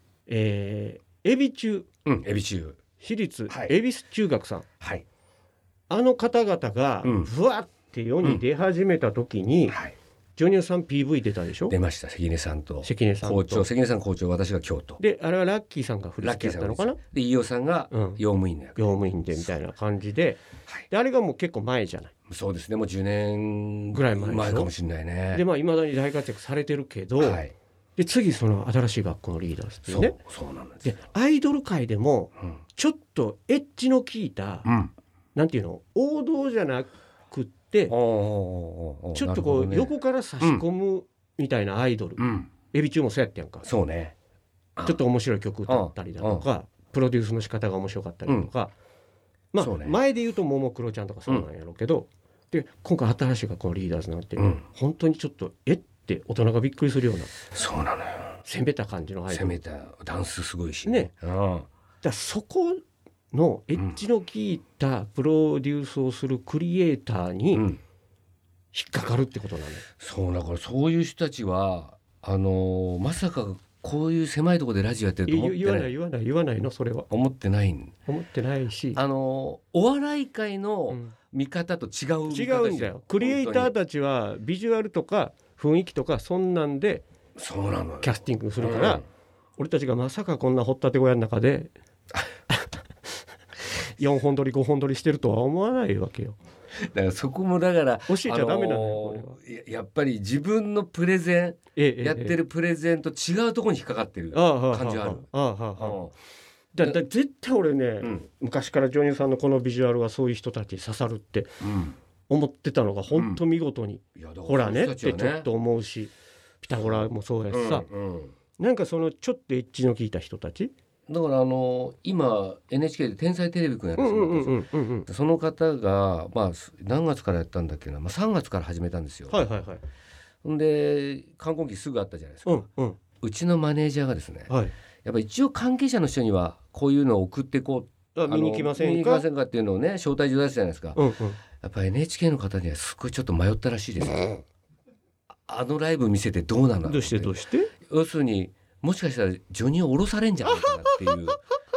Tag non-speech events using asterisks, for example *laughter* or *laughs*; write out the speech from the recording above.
えー、エビ中うんエビ中私立はい恵比寿中学さん、はいあの方々がうんふわって世に出始めた時に、はいジョニオさん PV 出たでしょ出ました関根さんと関根さんと校長関根さん校長私が京都であれはラッキーさんが振りラッキ付ーけやさっんたがのかなで飯尾さんがうん用務員の役、業務員でみたいな感じではい、であれがもう結構前じゃない。そうですねもう10年ぐらい前でしょかもしれないねでまあいまだに大活躍されてるけど、はいで次その新しい学校のリーダーズっていそうう、ねそうなんですでアイドル界でもうん、ちょっとエッジの効いた、うん、なんていうの王道じゃなくっておーおーおーおーちょっとこう、なるほどね横から差し込むみたいなアイドル、うんエビ中もそうやってやんかちそうねょっと面白い曲歌ったりだとかプロデュースの仕方が面白かったりとか、まあ、そうね前で言うとももクロちゃんとかそうなんやろうけど、で今回新しい学校のリーダーズなんて、うん本当にちょっとえって大人がびっくりするようなそうなのよ攻めた感じのアイド攻ルめたダンスすごいしねうんだからそこのエッジの効いたプロデュースをするクリエイターにう引んっかかるってことなの、そうだからそういう人たちはあのーまさかこういう狭いところでラジオやってると思っい言てわなないい言わない言わないのそれは思ってないん思ってないし、あのーお笑い界うのん見方と違う見方違うんだよクリエイター本たちはビジュアルとか雰囲気とかそんなんで当にそうなのよキャスティングするから、うん俺たちがまさかこんな掘ったて小屋の *laughs* 中で4本撮り5本撮りしてるとは思わないわけよだからそこもだから教えちゃダメなのよ、あこのーややっぱり自分のプレゼン、れはええええやってるプレゼンと違うところに引っかかってるああああ感じはあるああああああうだだ絶対俺ね、ん昔からジョニーさんのこのビジュアルはそういう人たちに刺さるってうん思ってたのが本当見事に、いやだからほらねそうっいてう人ちたょっと思うしピタゴラもそうやはねしさ、うんうんなんかそのちょっとエッジの効いた人たちだからあの今 NHK で「天才テレビくん」やってうる人がいんうんてうんうんうんうんその方が、まあ、す何月からやったんだっけな、まあ、3月から始めたんですよ。はいはいはいんで観光期すぐあったじゃないですか、ううんうんちのマネージャーがですねはいやっぱ一応関係者の人にはこういうのを送ってこうああの見に来ませ見んに来かませんかっていうのをね招待状出したじゃないですか、うんうんやっぱ NHK の方にはすごいちょっと迷ったらしいですよあのライブ見せてどうなんだろどうしてどうして要するにもしかしたらジョニーを降ろされんじゃないかなって *laughs* いう